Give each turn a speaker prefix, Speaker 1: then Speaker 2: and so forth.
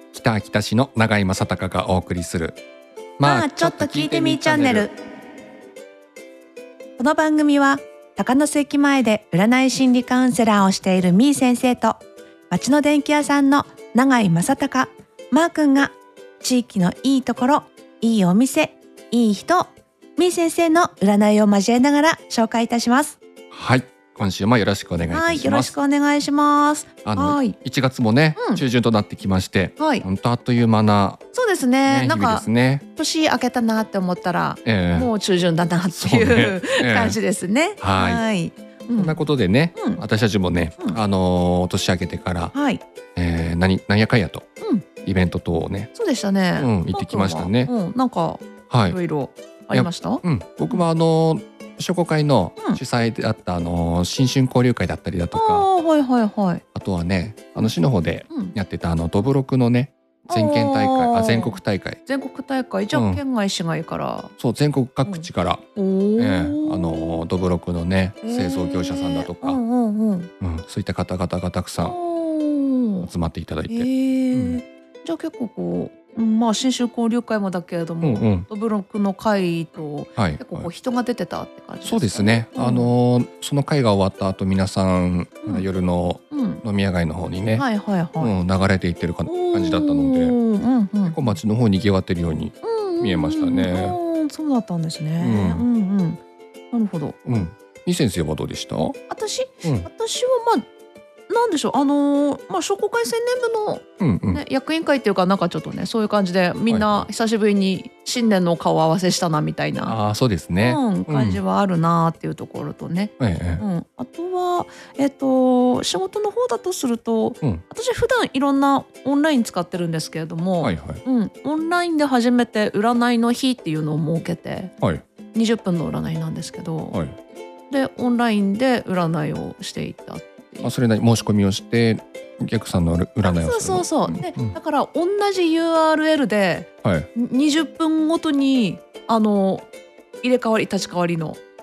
Speaker 1: 北秋田市の永井正孝がお送りする
Speaker 2: まあちょっと聞いてみーチャンネルこの番組は高野世紀前で占い心理カウンセラーをしているみー先生と町の電気屋さんの永井正隆マー君が地域のいいところいいお店いい人みー先生の占いを交えながら紹介いたします
Speaker 1: はい今週もよろしくお願いい
Speaker 2: は
Speaker 1: た
Speaker 2: い
Speaker 1: し
Speaker 2: よろ
Speaker 1: ま
Speaker 2: し
Speaker 1: す
Speaker 2: くお願いします
Speaker 1: あの
Speaker 2: はい
Speaker 1: 1月もね、
Speaker 2: うん
Speaker 1: 中旬となってきまして
Speaker 2: はい
Speaker 1: 本当あっという間な、
Speaker 2: そうですね
Speaker 1: ね
Speaker 2: な
Speaker 1: 日
Speaker 2: ん
Speaker 1: 々
Speaker 2: か
Speaker 1: ですね
Speaker 2: 年明けたなって思ったら、
Speaker 1: ええ
Speaker 2: もう中旬だなって
Speaker 1: そう
Speaker 2: いう、
Speaker 1: ねええ
Speaker 2: 感じですね。
Speaker 1: は
Speaker 2: い。
Speaker 1: い
Speaker 2: う
Speaker 1: そんなことでね、
Speaker 2: うん
Speaker 1: 私たちもね、
Speaker 2: うん
Speaker 1: あのー年明けてから、
Speaker 2: はい。
Speaker 1: えー、何何やかんやと、
Speaker 2: うん
Speaker 1: イベント等をね、
Speaker 2: そうでしたね。
Speaker 1: うん行ってきましたね
Speaker 2: パン君はうん、なんか
Speaker 1: はいい、
Speaker 2: ろいろありました。
Speaker 1: うん、僕もあのー商工会の
Speaker 2: うん
Speaker 1: 主催であった、あのー新春交流会だったりだと
Speaker 2: あ
Speaker 1: か、
Speaker 2: あ、はいはいはい。
Speaker 1: あとはねあの市の方で
Speaker 2: うん。
Speaker 1: やってたあのどぶろくのね全県大
Speaker 2: お
Speaker 1: 会
Speaker 2: ー
Speaker 1: あ全国大会
Speaker 2: 全国大会じゃ
Speaker 1: う
Speaker 2: あ
Speaker 1: ん
Speaker 2: 県外市外から。
Speaker 1: そう全国各地から、
Speaker 2: おお、
Speaker 1: ええあのどぶろくのね
Speaker 2: ええ
Speaker 1: 製造業者さんだとか、
Speaker 2: うんうんうん。
Speaker 1: うんそういった方々がたくさん
Speaker 2: おお。
Speaker 1: 集まっていただいて、
Speaker 2: ええじゃあ結構こう、うん、まあ新州交流会もだけれど
Speaker 1: う
Speaker 2: も、
Speaker 1: んうん
Speaker 2: ドブロックの会と
Speaker 1: はい
Speaker 2: 結構こ
Speaker 1: は
Speaker 2: う
Speaker 1: い
Speaker 2: 人が出てたって感じですか、
Speaker 1: そうですね、
Speaker 2: うん
Speaker 1: あのその会が終わった後皆さん、
Speaker 2: うん
Speaker 1: 夜の
Speaker 2: うん。
Speaker 1: 飲み屋街の方にね、
Speaker 2: はいはいはい。
Speaker 1: うん、流れていってるか
Speaker 2: おー
Speaker 1: 感じだったので
Speaker 2: うんうんうん
Speaker 1: 結構街の方にぎわってるように、
Speaker 2: うんうん
Speaker 1: 見えましたね
Speaker 2: うんそうだったんですね。う、
Speaker 1: うん
Speaker 2: うんなるほど。
Speaker 1: うん、いい先生はどうでした、うん
Speaker 2: 私、私はまあ、なんでしょう、あのーまあ、商工会青年
Speaker 1: うんう
Speaker 2: 部
Speaker 1: ん
Speaker 2: の、ね役員会っていうか、なんかちょっとね、そういう感じで、みん
Speaker 1: はい
Speaker 2: な
Speaker 1: は
Speaker 2: 久しぶりに新年の顔合わせしたなみたいな。
Speaker 1: ああそうですね、
Speaker 2: うん、感じはあるなーっていうところとね、
Speaker 1: ええ
Speaker 2: う、ん、あとは、えっと仕事の方だとすると、
Speaker 1: うん
Speaker 2: 私普段いろんなオンライン使ってるんですけれども、
Speaker 1: はいはい
Speaker 2: うん、オンラインで初めて占いの日っていうのを設けて
Speaker 1: はい
Speaker 2: 20分の占いなんですけど、
Speaker 1: はい
Speaker 2: でオンラインで占いをしていた
Speaker 1: あそれなり申し込みをしてお客さんの占いをするの
Speaker 2: そうそうそう、で
Speaker 1: うん
Speaker 2: だから同じ URL で
Speaker 1: はい
Speaker 2: 20分ごとにあの入れ替わり立ち替わりの